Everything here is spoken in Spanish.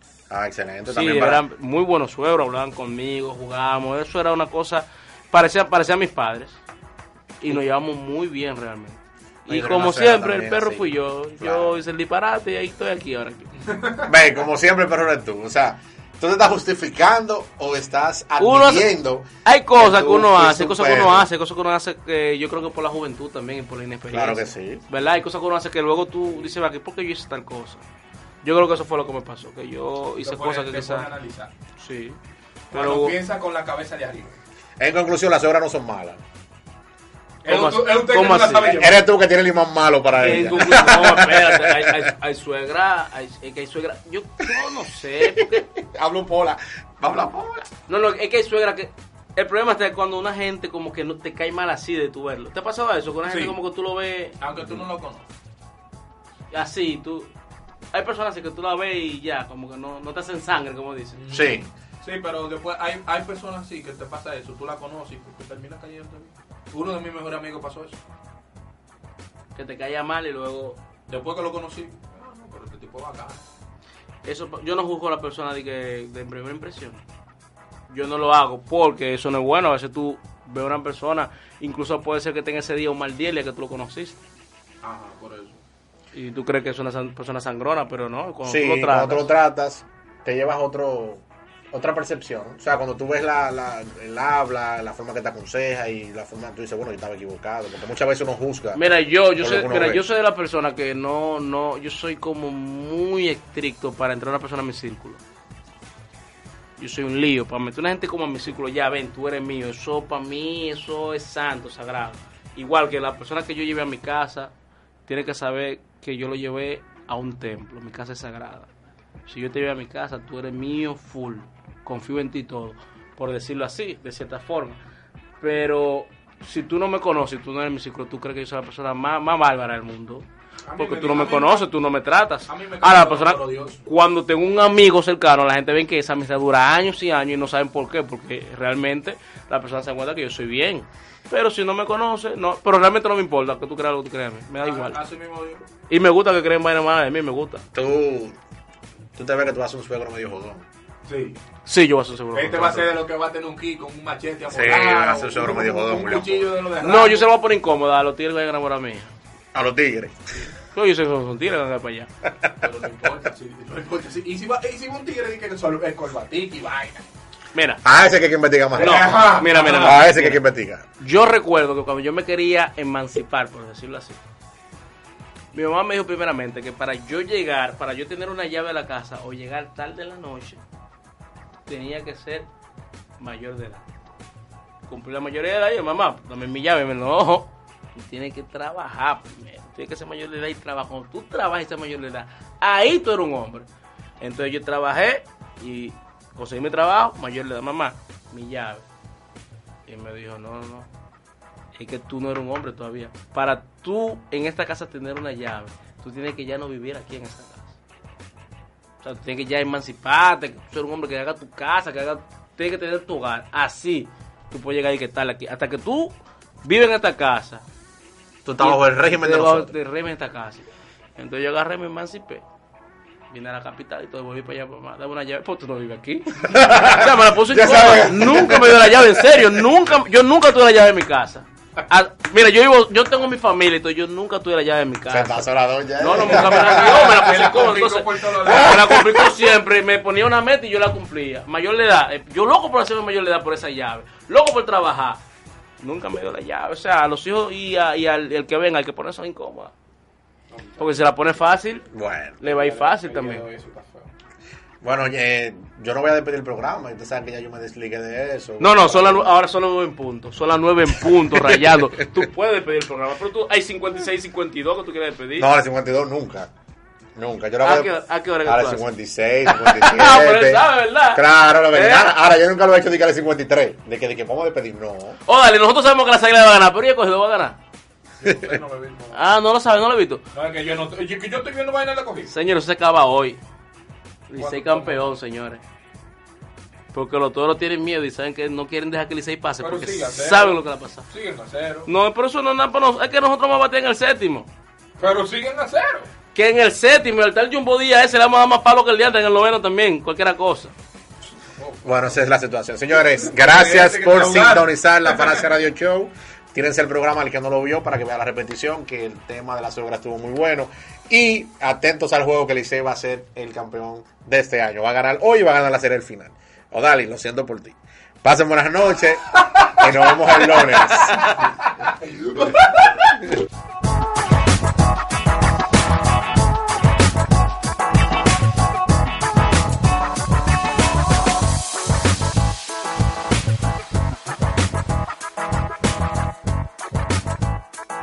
Ah, excelente. Sí, También para... eran muy buenos suegros, hablaban conmigo, jugábamos, eso era una cosa, parecía, parecía a mis padres. Y nos llevamos muy bien realmente. Ay, Y pero como una suegra siempre, el también perro así. fui yo. Claro. Yo hice el disparate y ahí estoy aquí ahora. Ve, como siempre, pero eres tú. O sea, ¿tú te estás justificando o estás Uno hace- admitiendo? Hay cosas tú que uno fuiste hace, un cosas que uno perro? hace, cosas que uno hace que yo creo que por la juventud también y por la inexperiencia. Claro que sí. ¿Verdad? Hay cosas que uno hace que luego tú dices, "Va, ¿qué- ¿por qué yo hice tal cosa? Yo creo que eso fue lo que me pasó, que yo Te hice pones- cosas que te pones a quizás... analizar. Sí. Pero Pero piensa con la cabeza de arriba. En conclusión, las suegras no son malas. Es ¿Cómo usted así? es usted que ¿Cómo no la así? sabe Eh, llevar. Eres tú que tiene el imán malo para en ella. conclusión, no, espérate, hay, hay- hay suegra, hay, es que hay suegra, yo, yo no sé, porque- Hablo pola. Habla pola. no, no, es que hay suegra que... El problema está cuando una gente como que no te cae mal así de tu verlo. ¿Te ha pasado eso? Con una gente Sí. como que tú lo ves Aunque tú no lo conozcas. así, tú... Hay personas así que tú la ves y ya, como que no, no te hacen sangre, como dicen. Sí. Sí, pero después hay, hay personas así que te pasa eso. Tú la conoces y te terminas cayendo. Uno de mis mejores amigos pasó eso. Que te caía mal y luego... Después que lo conocí. "Ah, no, Pero este tipo es bacán. Eso, yo no juzgo a la persona de, que, de primera impresión. Yo no lo hago porque eso no es bueno. A veces tú ves a una persona, incluso puede ser que tenga ese día un mal día el día que tú lo conociste. Ajá, por eso. Y tú crees que es una san- persona sangrona, pero no, cuando sí, tú lo tratas. cuando tú lo tratas, te llevas otro otra percepción. O sea, cuando tú ves la, la- el habla, la forma que te aconseja y la forma tú dices, bueno, yo estaba equivocado. Porque muchas veces uno juzga. Mira, yo, yo Por soy, alguna mira, vez. yo soy de la persona que no, no, yo soy como muy estricto para entrar una persona a mi círculo. Yo soy un lío, para meter una gente como a mi círculo, ya ven, tú eres mío, eso para mí, eso es santo, sagrado. Igual que la persona que yo llevé a mi casa, tiene que saber que yo lo llevé a un templo, mi casa es sagrada. Si yo te llevé a mi casa, tú eres mío full, confío en ti todo. por decirlo así, de cierta forma. Pero si tú no me conoces, tú no eres mi ciclo, tú crees que yo soy la persona más, más bárbara del mundo. A mí Porque me- tú a no me mí- conoces, tú no me tratas. a mí me Ahora, la cae persona, todo odioso. cuando tengo un amigo cercano, la gente ve que esa amistad dura años y años y no saben por qué, porque realmente la persona se da cuenta que yo soy bien. Pero si no me conoce, no, pero realmente no me importa que tú creas lo que tú creas, a mí, me da igual. Así mismo digo. Y me gusta que creen vainas malas de mí, me gusta. Tú, tú te ves que tú vas a un suegro medio jodón. Sí. Sí, yo voy a ser seguro. Este va a ser de lo que va a tener un ki con un machete Sí, amolado, va a ser sobre un- medio jodón, Un Julio. cuchillo de lo de No, yo se lo voy a poner incómoda, a los tigres que vayan a enamorar a mí. A los tigres. Yo, yo sé que son tigres que van a ir para allá. Pero no importa, sí, no importa. sí. Y si va, y si va un tigre dice que es solo- es corbatica y vaina. Mira, A ese que hay que investigar más. no, Ajá. mira, mira, no. A ese que hay que investigar. Yo recuerdo que cuando yo me quería emancipar, por decirlo así, mi mamá me dijo primeramente que para yo llegar, para yo tener una llave de la casa o llegar tarde en la noche, tenía que ser mayor de edad. Cumplí la mayoría de edad y yo, mamá, dame mi llave, me no, ojo, tú tienes que trabajar primero, tienes que ser mayor de edad y trabajar. Cuando tú trabajas y seas mayor de edad, ahí tú eres un hombre. Entonces yo trabajé y conseguí mi trabajo, mayor de edad, mamá, mi llave. Y me dijo, no, no, no. Es que tú no eres un hombre todavía. Para tú en esta casa tener una llave, tú tienes que ya no vivir aquí en esta casa. O sea, tú tienes que ya emanciparte, que tú eres un hombre que haga tu casa, que haga, tienes que tener tu hogar. Así tú puedes llegar y que tal aquí. Hasta que tú vives en esta casa. Tú estás bajo el régimen de Debajo nosotros. del régimen de esta casa. Entonces yo agarré, me emancipé. Vine a la capital y todo, volví para allá, mamá, dame una llave, pues tú no vives aquí. ya me la puse en Ya coma. sabes. Nunca me dio la llave, en serio, nunca, yo nunca tuve la llave en mi casa. Ah, mira, yo vivo, yo tengo mi familia y todo, yo nunca tuve la llave en mi Se casa. pasó la doña. Ah, eh. No, no, nunca me la dio, me la puse Me en la coma, complicó entonces, por todos lados. Me la complicó siempre, me ponía una meta y yo la cumplía. Mayor de edad, eh, yo loco por hacerme mayor de edad por esa llave, loco por trabajar. Nunca me dio la llave, o sea, a los hijos y, a- y al el que venga, el que pone eso incómoda. Porque si la pone fácil, Bueno. le va a ir fácil también. Eso está feo. Bueno, eh, yo no voy a despedir el programa. Ustedes saben que ya yo me desligué de eso. No, no, son las nue- ahora son las nueve en punto. Son las nueve en punto, rayando. Tú puedes pedir el programa, pero tú hay 56 52 que tú quieres pedir. No, a las 52 nunca. Nunca. Yo la ¿A voy qué- a qué hora que A tú las haces? 56, 57. Ah, pero él sabe, ¿verdad? Claro, la verdad. ¿Eh? Ahora, yo nunca lo he hecho de que a las 53. De que, de que vamos a despedir. No. Oh, dale, nosotros sabemos que la águilas va a ganar, pero yo he cogido va a ganar. Usted no me ve, no. Ah, no lo sabe, no lo he visto. No, es que yo no yo, que yo estoy viendo vaina en la cogida. Señores, eso se acaba hoy. Licey ¿Cuándo? campeón, señores. Porque los toros tienen miedo y saben que no quieren dejar que Licey pase Pero porque sí, la cero. saben lo que va a pasar. Siguen a cero. No, pero eso no es nada para nosotros. Es que nosotros vamos a bater en el séptimo. Pero siguen a cero. Que en el séptimo, el tal Jumbo Díaz ese le vamos a dar más palo que el diante en el noveno también, cualquiera cosa. Bueno, esa es la situación. Señores, gracias Fíjate que por está hablando. sintonizar la Falacia Radio Show. Tírense el programa al que no lo vio para que vea la repetición, que el tema de las obras estuvo muy bueno. Y atentos al juego que Licey va a ser el campeón de este año. Va a ganar hoy y va a ganar la serie del final. Odali, lo siento por ti. Pasen buenas noches y nos vemos el lunes.